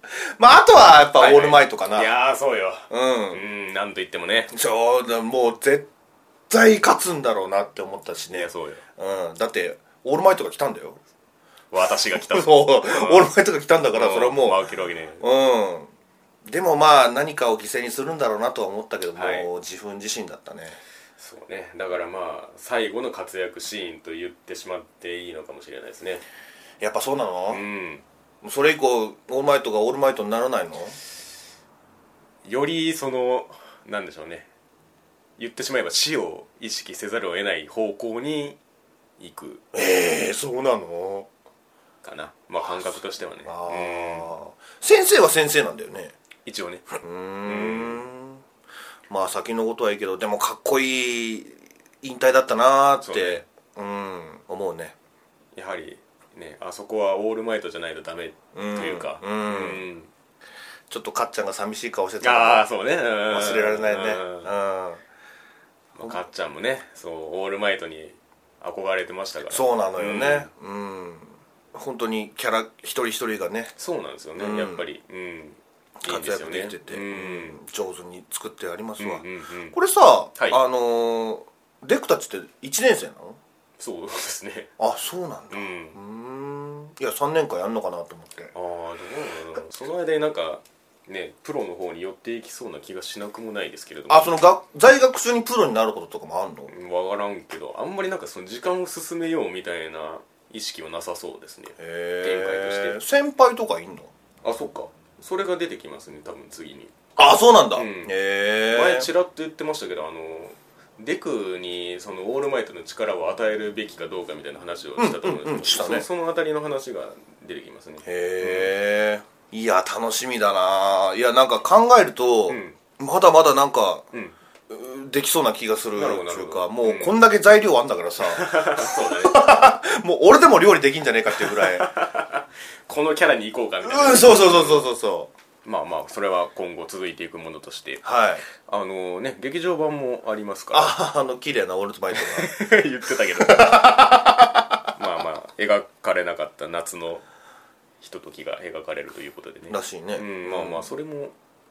まああとはやっぱオはいールマイトかな、いやーそうよううんんなんと言ってもねそうだもう絶対勝つんだろうなって思ったしいねや、そうようん、だってオールマイトが来たんだよ私が来 た そうオールマイトが来たんだからそれはもう負けるわけねうんでもまあ何かを犠牲にするんだろうなとは思ったけども、はい自分自身だったねそうねだからまあ最後の活躍シーンと言ってしまっていいのかもしれないですねやっぱそうなのう、んそれ以降オールマイトがオールマイトにならないのよりそのなんでしょうね言ってしまえば死を意識せざるを得ない方向に行くええそうなのかなまあ感覚としてはねあうんあ、先生は先生なんだよね一応ねうーんまあ先のことはいいけどでもかっこいい引退だったなーってう,、ん思うねやはりねあそこはオールマイトじゃないとダメというかうんうんちょっとかっちゃんが寂しい顔してたああかそうねら忘忘れられないねうんまあ、かっちゃんもねそうオールマイトに憧れてましたからそうなのよねうん、本当にキャラ一人一人がねそうなんですよね、うんやっぱり、うん、いいん活ですよ躍でねきてて、うんうん上手に作ってありますうんうわ、んうん、これさ、いあのーデクたちって1年生なのそうですね、あそうなんうだん、うーんいや3年間やんのかなと思ってああどうなのその間になんかねプロの方に寄っていきそうな気がしなくもないですけれどもあそのが在学中にプロになることとかもあんの分からんけどあんまりなんかその時間を進めようみたいな意識はなさそうですね展開へえと先輩とかいんのあそっかそれが出てきますね多分次にあそうなんだ、うんへえ前ちらっと言ってましたけどあのデクにそのオールマイトの力を与えるべきかどうかみたいな話をしたと思うんですけど、うんうんうんしたねそその辺りの話が出てき ますねへえいや楽しみだないやなんか考えると、んまだまだなんかうんうできそうな気がするなるほどというなかるほどもううんこんだけ材料あんだか らさそうだねもう俺でも料理できんじゃねえかっていうぐ らいうこのキャラに行こうかみたいな、んそうそうそうそうそうそうまあまあそれは今後続いていくものとしてはいあのね劇場版もありますかああの綺麗なオールトマイトら 言ってたけどまあまあ描かれなかった夏のひとときが描かれるということでねがらしいね、うん、まあまあそれも